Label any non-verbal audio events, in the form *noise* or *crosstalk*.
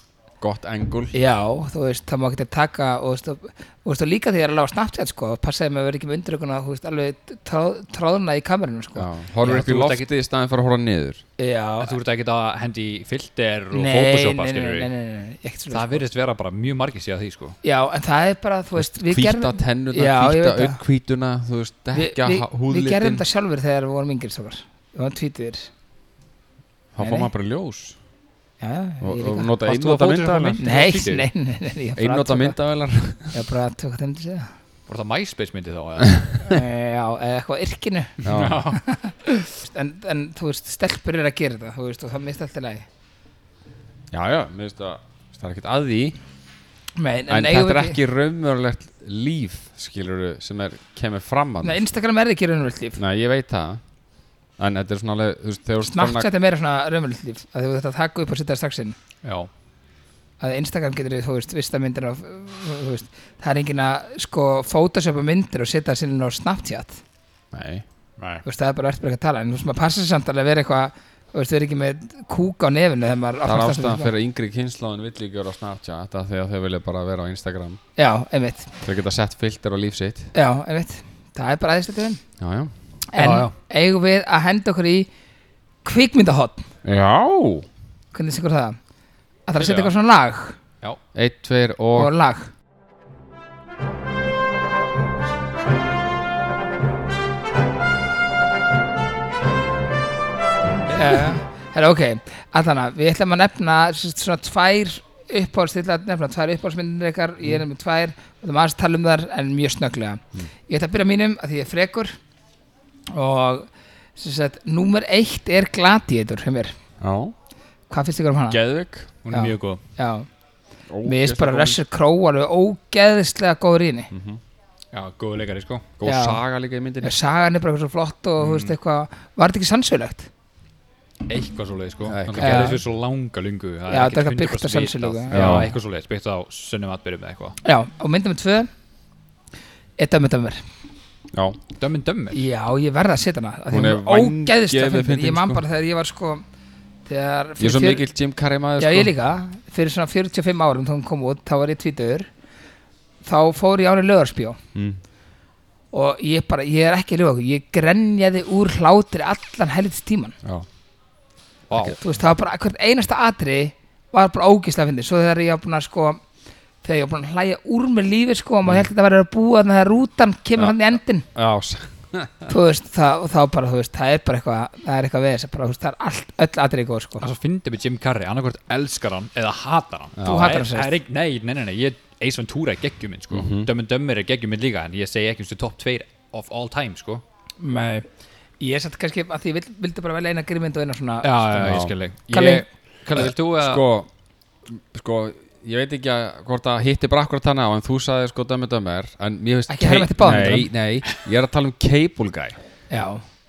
gott engul já þú veist það má ekki taka og veist og, og, veist, og líka því að ég er að lága Snapchat sko passaði mig að vera ekki með undirökuna þú veist alveg tráð, tráðna í kamerunum sko Já, horfur Já, upp í þú ert loftið í staðin fyrir að horfa niður já En þú ert ekki að hendi í filter og nei, nei, photoshopa, nei, nei, skilur nei, nei, nei, sko. ekkert svoleiðis, Það virðist vera bara mjög margir síðan því, sko sko. já en það er bara þú veist við Hvíta gerðum tennuna, Já, ég hvíta veit það. auðhvítuna Þú veist, við, dekka við, við gerðum húðlitin þetta sjálfur þegar við vorum yngir stofar við varum tvítir Þá Nei, fá nei. maður bara ljós já, Og, ég og líka nota Varst þú að einnota fótur myndavelar eitthvað nei, Tvítugur? nei, nei, nei, nei ég bara *laughs* Einnota tók- myndavelar ég bara tók þetta um til að segja *laughs* Eh, Var það MySpace myndi þá? eða? já, eða eitthvað á yrkinu Já, en, en þú veist, stelpur eru að gera þetta þú veist, og það mist alltaf lagi já, já mér finnst að það er ekkert að því Men, En, eigum þetta er við ekki raunverulegt líf, skilur sem er, kemur fram að Nei, Instagram er ekki raunverulegt líf Nei, ég veit það En þetta er svona alveg, þú veist, þegar þú ert farin að- Snapchat er meira svona raunverulegt líf að þú veist að taka upp og setja strax inn Já, að Instagram getur þú veist, vista myndir af, þú veist, það er engin að sko photoshopa myndir og setja sér inn á Snapchat, Nei, nei þú veist, það er bara verðt bara eitthvað að tala en þú veist, maður passa sér samt alveg að vera eitthvað þú veist, vera ekki með kúk á nefinu þegar maður það er opnar ástæðan Snapchat. fyrir að yngri kynnslóðin vill ekki vera á Snapchat Þetta þegar þau vilja bara vera á Instagram Já, einmitt, Þau geta sett filter á líf sitt já, einmitt það er bara aðeinslega til Já, já en Já, já. eigum við að henda okkur í kvikmyndahotn, Já hvernig sigur það að það er að setja Byrja. eitthvað svona lag Eitt, tveir og, og lag Herra, ok, allana, við ætlum að nefna sem sagt, svona tvær uppáhalds, ég ætla að nefna tvær uppáhaldsmyndir ykkar, ég er nefnir tvær og það maður að tala um þar en mjög snögglega Ég ætla að byrja á mínum að því ég er frekur og sem sagt, númer eitt er gladiður hjá mér, Já hvað finnst ykkur um hana? Geðvik Hún er Já. mjög góð Já, mér finnst um- bara Russell Crowe alveg ógeðislega góður í henni Já, góð leikari sko Góð Já. saga líka í myndinni Já, sagan er bara eitthvað svo flott og þú Mm. veist eitthvað, var þetta ekki sannsögulegt? Eitthvað svo leið sko Já, Þannig eitthvað. að Já. gerðist við svo langa lungu Já, þetta er eitthvað byggt á sannsögulegu. Já, Já. eitthvað svo leið, byggt á sunnum atbyrjum eða eitthvað Já, og myndum við tvö Eitt af myndum mér Já Dömmin dömmir Já, ég verða að setja hana af því Hún Hún er er ógeðslega vængeðið fyndin Ég fyndin, man sko. bara þegar ég var sko þegar Ég er svo fyrir- mikill Jim Carrey maður Já, sko. ég líka Fyrir svona 45 árum þá hún kom út þá var ég tvítur þá fór ég ári lögarspjó Mm. og ég bara, ég er ekki að löga ég grenjaði úr hlátri allan helgits tíman Já Vá, þú veist, það var bara, hvert einasta atri var bara ógislega fyndið, svo þegar ég var búin að sko, þegar ég var búin að hlæja úr með lífi sko, og maður held að þetta var að búa þannig að rútan kemur hann í endin, Já, s- þú veist, það, og þá bara, þú veist, það er bara eitthvað, það er eitthvað við þess að bara, þú veist, það er allt, öll atrið góð sko. það er svo fyndið með Jim Carrey Annarkvort elskar hann eða hatar hann Þú hatar hann, Það er ekki, nei, nei, nei, nei ég, Ace Ventura er geggjuminn sko Dömmin dömmir er geggjuminn líka En ég segi ekki um stu top 2 of all time sko Nei. Ég er satt kannski að því ég vild, vildi bara velja eina grímynd og eina svona, Já, já, já. ég skil þig Kalli- Ég- Kalli, vilt þú uh, að Sko Sko Ég veit ekki að hvort það hitti bara akkurat þannig á en þú sagði sko dömmi dömmir en mér finnst Ekki Kay- herma eftir báðum Nei, nei, ég er að tala um Cable Guy já.